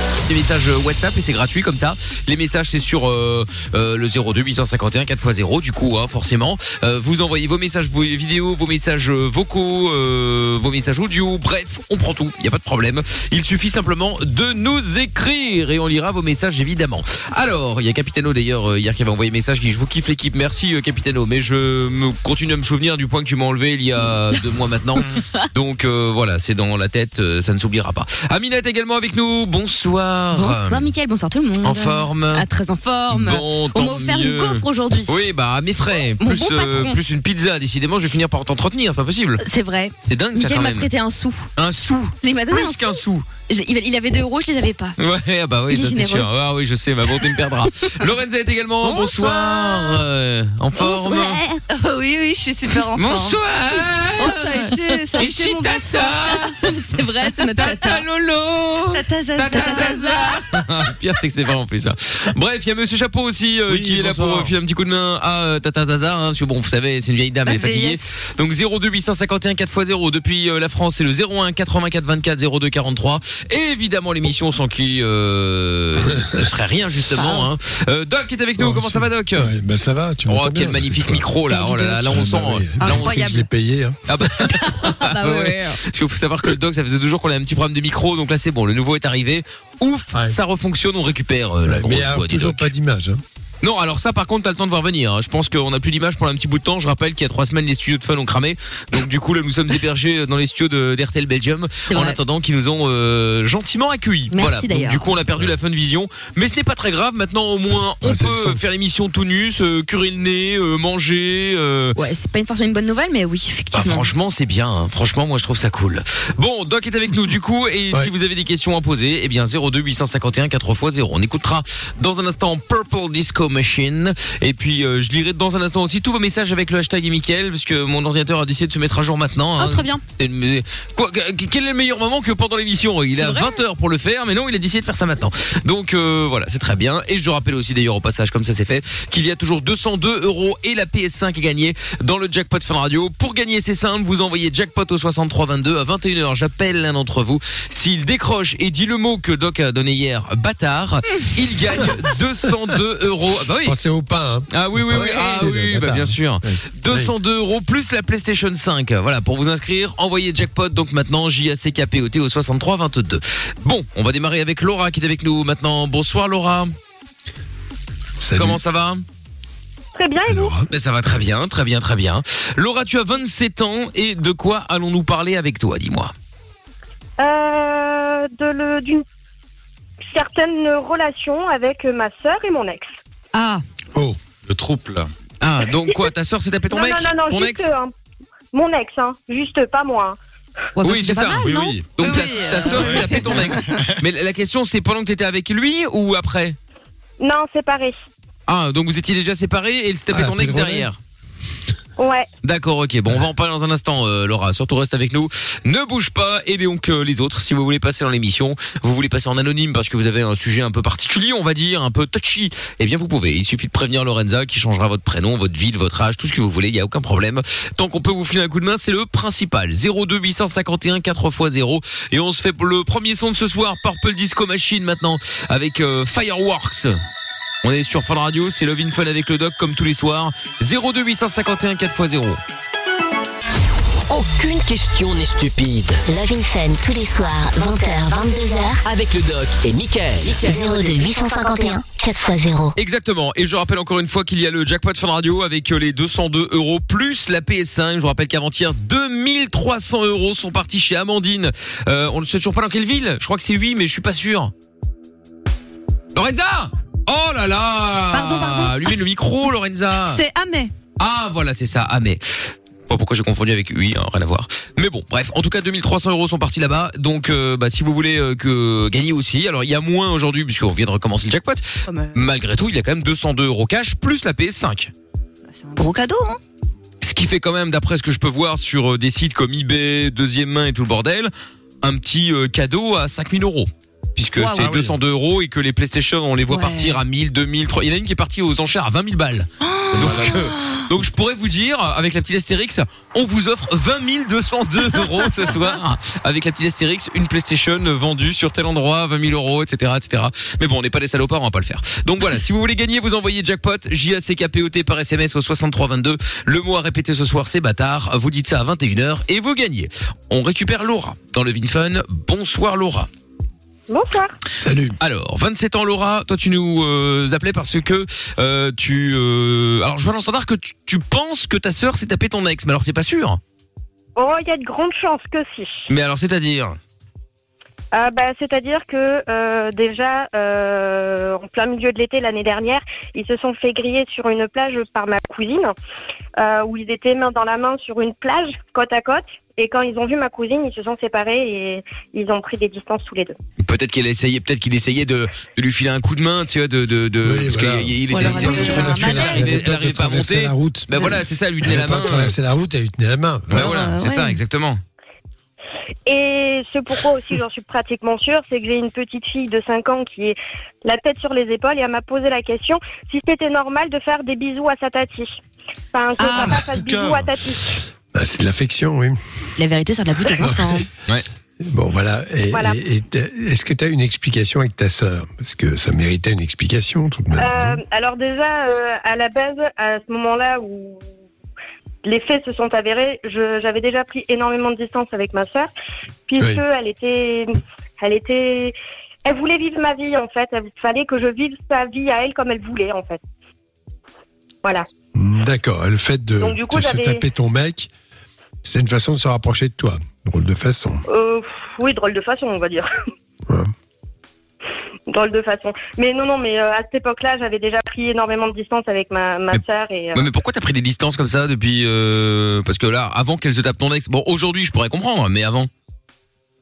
des messages euh, WhatsApp et c'est gratuit comme ça. Les messages c'est sur euh, euh, le 02 851 4x0 du coup hein, forcément. Euh, vous envoyez vos messages vos vidéos, vos messages euh, vocaux, euh, vos messages audio, bref, on prend tout, il n'y a pas de problème. Il suffit simplement de nous écrire et on lira vos messages évidemment. Alors, il y a Capitano d'ailleurs euh, hier qui avait envoyé un message qui dit, je vous kiffe l'équipe, merci euh, Capitano, mais je me continue à me souvenir du point que tu m'as enlevé il y a deux mois maintenant. Donc euh, voilà, c'est dans la tête, euh, ça ne s'oubliera pas. Aminette également avec nous, bonsoir. euh, Bonsoir Mickaël, bonsoir tout le monde. En forme. Ah, très en forme. Bon, On tant m'a offert mieux. une coffre aujourd'hui. Oui, bah à mes frais. Mon plus, euh, bon patron. plus une pizza, décidément, je vais finir par t'entretenir, c'est pas possible. C'est vrai. C'est dingue ça Mickaël quand m'a même. prêté un sou. Un sou Il m'a donné un Plus qu'un sou. sou J'ai- Il il avait 2 euros, je les avais pas. Ouais, ah bah oui, Il est ça, c'est généreux. sûr. Ah oui, je sais, ma bonté me perdra. Lorenza est également, bonsoir. euh, en forme Ah oui, oui, je suis super en forme. Bonsoir Oh, ça a été, ça a Et été si mon t'as bonsoir. ça C'est vrai, c'est notre Tata Lolo Tata Zaza. Pire, c'est que c'est vrai en plus. hein. Bref, il y a Monsieur Chapeau aussi euh, Oui, qui est là bonsoir. pour euh, filer un petit coup de main à euh, Tata Zaza. Hein, parce que bon, vous savez, c'est une vieille dame, elle est Ah, c'est fatiguée. yes. Donc 02 851 4x0 depuis euh, la France, c'est le 01 84 24 02 43. Et évidemment l'émission sans qui euh, ne serait rien justement. Hein. Euh, Doc est avec nous. Ouais, Comment ça va, Doc Ah. Ouais, ben ça va, tu Oh m'entends quel bien, magnifique cette fois. micro là. Oh là là, là on Ah, sent. bah oui. là, on sait Je l'ai payé. hein. ah bah, Ah bah ouais, ouais. ouais. parce qu'il faut savoir que le doc, ça faisait deux jours qu'on a un petit problème de micro, donc là c'est bon, le nouveau est arrivé. Ouf, Ouais. ça refonctionne, on récupère euh, la Ouais, grosse mais alors, voix du toujours doc. pas d'image. hein. Non, alors ça par contre, t'as le temps de voir venir. hein. Je pense qu'on a plus d'image pendant un petit bout de temps. Je rappelle qu'il y a trois semaines, les studios de fun ont cramé. Donc du coup, là, nous sommes hébergés dans les studios de- d'RTL Belgium, en vrai. attendant qu'ils nous ont euh, gentiment accueillis. Merci voilà. Donc, d'ailleurs. du coup, on a perdu la fun vision, mais ce n'est pas très grave. Maintenant, au moins, on Ouais, c'est le peut son. faire l'émission tout nu, se curer le nez, euh, manger. euh, Ouais, c'est pas une forcément une bonne nouvelle, mais oui, bah, effectivement. franchement, c'est bien. hein. Franchement, moi, je trouve ça cool. Bon, Doc est avec nous du coup, et Ouais. si vous avez des questions à poser, eh bien 02 851 4x0. On écoutera dans un instant Purple Disco Machine, et puis euh, je lirai dans un instant aussi tous vos messages avec le hashtag et Mickaël, parce que mon ordinateur a décidé de se mettre à jour maintenant. Ah, hein. très bien. Et- mais- quoi, que- quel est le meilleur moment que pendant l'émission Il a 20 heures pour le faire, mais non, il a décidé de faire ça maintenant. Donc euh, voilà, c'est très bien. Et je rappelle aussi d'ailleurs au passage, comme ça c'est fait, qu'il y a toujours 202 euros et la PS5 est gagnée dans le jackpot Fun Radio. Pour gagner, c'est simple, vous envoyez jackpot au 6322 à 21h. J'appelle l'un d'entre vous. S'il décroche et dit le mot que Doc a donné hier, bâtard, il gagne 202 euros. Ah Bah oui. Pensez au pain. hein. Ah oui, oui, oui, Ouais, ah c'est le oui, bah bâtard. bien sûr. Ouais. 202 euros plus la PlayStation 5. Voilà, pour vous inscrire, envoyez jackpot donc maintenant JACKPOT au 63 22. Bon, on va démarrer avec Laura qui est avec nous maintenant. Bonsoir Laura. Salut. Comment ça va Très bien, et vous Laura. Ben, Ça va très bien, très bien, très bien. Laura, tu as 27 ans et de quoi allons-nous parler avec toi, dis-moi euh, de le- D'une certaine relation avec ma sœur et mon ex. Ah, Oh, Le trouble. Ah, donc quoi, ta soeur s'est tapée ton non, mec non, non, non, Ton juste, ex euh, un- mon ex, hein, juste pas moi. hein. ouais, bah, Oui, c'est pas ça. mal, Oui, non oui. Donc Oui, ta, ta euh, soeur s'est tapée ton ex. Mais la la question c'est pendant que t'étais avec lui ou après Non, c'est pareil. Ah, donc vous étiez déjà séparés et il s'est tapé Ah, ton t'es ex le relais. derrière Ouais. D'accord, ok. Bon, on va en parler dans un instant, euh, Laura. Surtout, reste avec nous. Ne bouge pas. Et donc euh, les autres, si vous voulez passer dans l'émission, vous voulez passer en anonyme parce que vous avez un sujet un peu particulier, on va dire, un peu touchy. Eh bien, vous pouvez. Il suffit de prévenir Lorenza qui changera votre prénom, votre ville, votre âge, tout ce que vous voulez. Il y a aucun problème. Tant qu'on peut vous filer un coup de main, c'est le principal. 02 851 4 x 0. Et on se fait le premier son de ce soir, Purple Disco Machine maintenant avec euh, Fireworks. On est sur Fun Radio, c'est Love in Fun avec le doc comme tous les soirs. 02 851 4x0. Aucune question n'est stupide. Love in Fun tous les soirs, 20h, Avec le doc et Michael. 22h, 02 851 4x0. Exactement. Et je rappelle encore une fois qu'il y a le jackpot Fun Radio avec euh, les 202 euros plus la PS5. Je vous rappelle qu'avant-hier, 2300 euros sont partis chez Amandine. Euh, on ne sait toujours pas dans quelle ville. Je crois que c'est 8, mais je suis pas sûr. Lorenza Oh là là Pardon, pardon. Allumez le micro, Lorenza C'est Amé. Ah voilà, c'est ça, ah mais... Pas pourquoi j'ai confondu avec oui, hein, rien à voir. Mais bon, bref, en tout cas 2300 euros sont partis là-bas. Donc euh, bah, si vous voulez euh, que gagner aussi, alors il y a moins aujourd'hui puisqu'on vient de recommencer le jackpot. Comme, euh, Malgré tout, il y a quand même 202 euros cash plus la PS5. C'est un gros cadeau, hein. Ce qui fait quand même, d'après ce que je peux voir sur euh, des sites comme eBay, deuxième main et tout le bordel, un petit euh, cadeau à 5000 euros. puisque Waouh. c'est Ah oui. 202 euros et que les PlayStation, on les voit Ouais. partir à 1000, 2000, 3000. Il y en a une qui est partie aux enchères à 20 000 balles. Ah. donc, euh, donc je pourrais vous dire, avec la petite Astérix, on vous offre 20 202 euros ce soir. Avec la petite Astérix, une PlayStation vendue sur tel endroit, 20 000 euros, etc., etc. Mais bon, on n'est pas des salopards, on va pas le faire. Donc voilà, si vous voulez gagner, vous envoyez jackpot, J-A-C-K-P-O-T par SMS au 6322. Le mot à répéter ce soir, c'est bâtard. Vous dites ça à 21h et vous gagnez. On récupère Laura dans le VinFun. Bonsoir Laura. Bonsoir. Salut. Alors, 27 ans Laura, toi tu nous euh, appelais parce que euh, tu... euh, alors je vois dans le standard que tu, tu penses que ta sœur s'est tapé ton ex, mais alors c'est pas sûr. Oh, il y a de grandes chances que si. Mais alors c'est-à-dire Ah bah, C'est-à-dire que euh, déjà, euh, en plein milieu de l'été l'année dernière, ils se sont fait griller sur une plage par ma cousine, euh, où ils étaient main dans la main sur une plage, côte à côte. Et quand ils ont vu ma cousine, ils se sont séparés et ils ont pris des distances tous les deux. Peut-être qu'elle essayait, peut-être qu'il essayait de, de lui filer un coup de main, tu vois, de... de, de Oui, parce voilà. qu'il il était... Voilà, il était voilà, sur voilà. une- elle arrivait- elle arrivait pas à traverser monter. la route. Ben voilà, c'est ça, lui Elle tenait avait la pas main. traversé la route, elle lui tenait la main. Ben voilà, Ah, c'est ça, ouais. exactement. Et ce pourquoi aussi j'en suis pratiquement sûre, c'est que j'ai une petite fille de 5 ans qui est la tête sur les épaules et elle m'a posé la question si c'était normal de faire des bisous à sa tati. Enfin, que Ah, papa fasse putain. bisous à tati. Ah, c'est de l'affection, oui. La vérité sur la bouche des enfants. Bon, voilà. Et, Voilà. et- et, euh, est-ce que tu as une explication avec ta sœur Parce que ça méritait une explication, tout de même. Euh, alors déjà, euh, à la base, à ce moment-là où les faits se sont avérés, je- j'avais déjà pris énormément de distance avec ma sœur, puisque Oui. elle était, elle était, elle voulait vivre ma vie en fait. Il fallait que je vive sa vie à elle comme elle voulait en fait. Voilà. D'accord. Le fait de, Euh. Donc, du coup, de se j'avais- taper ton mec, c'est une façon de se rapprocher de toi. Drôle de façon. Euh, pff, oui, drôle de façon, on va dire. Ouais. Drôle de façon. Mais non, non, mais euh, à cette époque-là, j'avais déjà pris énormément de distance avec ma, ma Mais- sœur et. euh, Ouais, mais pourquoi t'as pris des distances comme ça depuis... euh, parce que là, avant qu'elle se tape ton ex... Bon, aujourd'hui, je pourrais comprendre, mais avant...